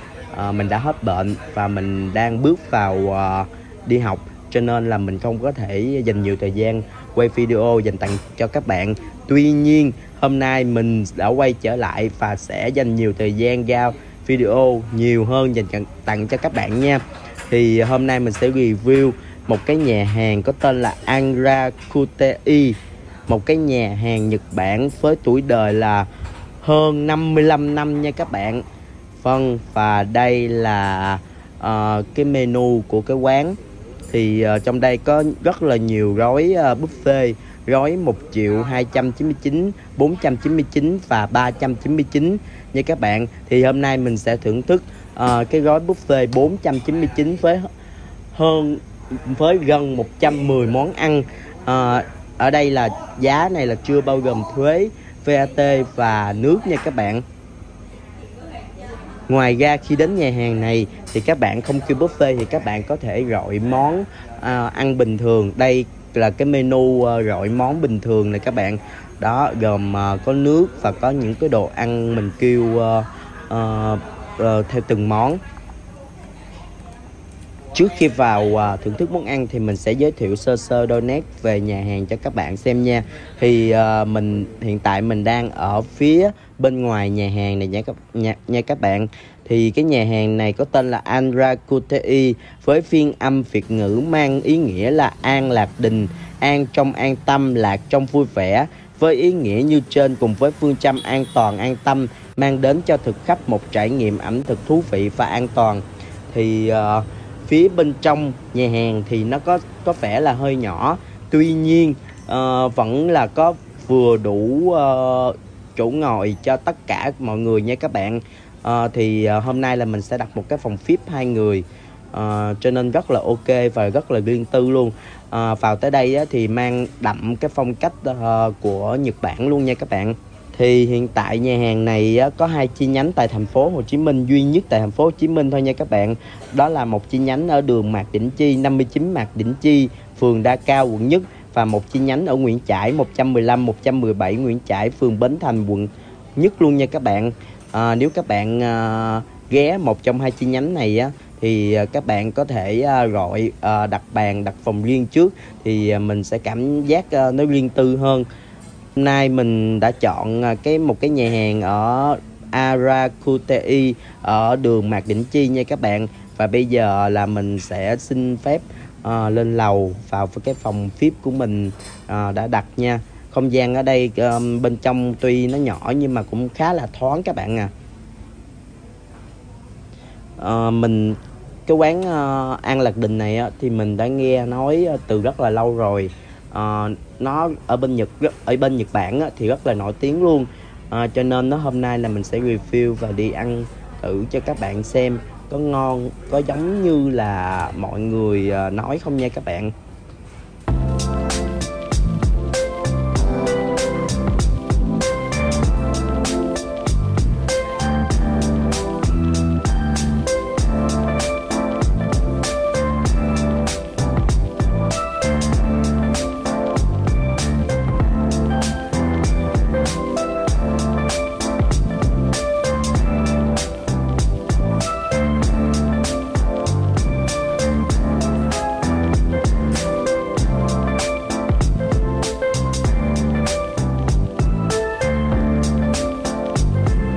à, mình đã hết bệnh và mình đang bước vào à, đi học. Cho nên là mình không có thể dành nhiều thời gian quay video dành tặng cho các bạn. Tuy nhiên hôm nay mình đã quay trở lại và sẽ dành nhiều thời gian ra video nhiều hơn dành tặng cho các bạn nha. Thì hôm nay mình sẽ review một cái nhà hàng có tên là Angra Kutei một cái nhà hàng Nhật Bản với tuổi đời là hơn 55 năm nha các bạn. Vâng và đây là uh, cái menu của cái quán. Thì uh, trong đây có rất là nhiều gói uh, buffet gói 1 triệu 299 499 và 399 nha các bạn thì hôm nay mình sẽ thưởng thức uh, cái gói buffet 499 với hơn với gần 110 món ăn. Uh, ở đây là giá này là chưa bao gồm thuế VAT và nước nha các bạn. Ngoài ra khi đến nhà hàng này thì các bạn không kêu buffet thì các bạn có thể gọi món uh, ăn bình thường. Đây là cái menu ờ, gọi món bình thường này các bạn. Đó gồm ờ, có nước và có những cái đồ ăn mình kêu uh, uh, uh, theo từng món. Trước khi vào uh, thưởng thức món ăn thì mình sẽ giới thiệu sơ sơ đôi nét về nhà hàng cho các bạn xem nha. Thì uh, mình hiện tại mình đang ở phía bên ngoài nhà hàng này nha các nha, nha các bạn thì cái nhà hàng này có tên là Andra Kutei với phiên âm Việt ngữ mang ý nghĩa là an lạc đình. An trong an tâm lạc trong vui vẻ với ý nghĩa như trên cùng với phương châm an toàn an tâm mang đến cho thực khách một trải nghiệm ẩm thực thú vị và an toàn. Thì uh, phía bên trong nhà hàng thì nó có có vẻ là hơi nhỏ. Tuy nhiên uh, vẫn là có vừa đủ uh, chỗ ngồi cho tất cả mọi người nha các bạn à, thì à, hôm nay là mình sẽ đặt một cái phòng VIP hai người. À, cho nên rất là ok và rất là riêng tư luôn. À, vào tới đây á, thì mang đậm cái phong cách à, của Nhật Bản luôn nha các bạn. Thì hiện tại nhà hàng này có hai chi nhánh tại thành phố Hồ Chí Minh duy nhất tại thành phố Hồ Chí Minh thôi nha các bạn. Đó là một chi nhánh ở đường Mạc Đỉnh Chi 59 Mạc Đỉnh Chi phường Đa Cao quận Nhất và một chi nhánh ở Nguyễn Trãi 115 117 Nguyễn Trãi phường Bến Thành quận Nhất luôn nha các bạn à, nếu các bạn à, ghé một trong hai chi nhánh này á thì à, các bạn có thể à, gọi à, đặt bàn đặt phòng riêng trước thì mình sẽ cảm giác nó riêng tư hơn. Hôm nay mình đã chọn à, cái một cái nhà hàng ở Arakutei ở đường Mạc Đỉnh Chi nha các bạn. Và bây giờ là mình sẽ xin phép uh, lên lầu vào cái phòng VIP của mình uh, đã đặt nha không gian ở đây um, bên trong tuy nó nhỏ nhưng mà cũng khá là thoáng các bạn à. Uh, mình cái quán uh, An Lạc Đình này á, thì mình đã nghe nói từ rất là lâu rồi. Uh, nó ở bên Nhật ở bên Nhật Bản á, thì rất là nổi tiếng luôn. Uh, cho nên nó hôm nay là mình sẽ review và đi ăn thử cho các bạn xem có ngon có giống như là mọi người nói không nha các bạn.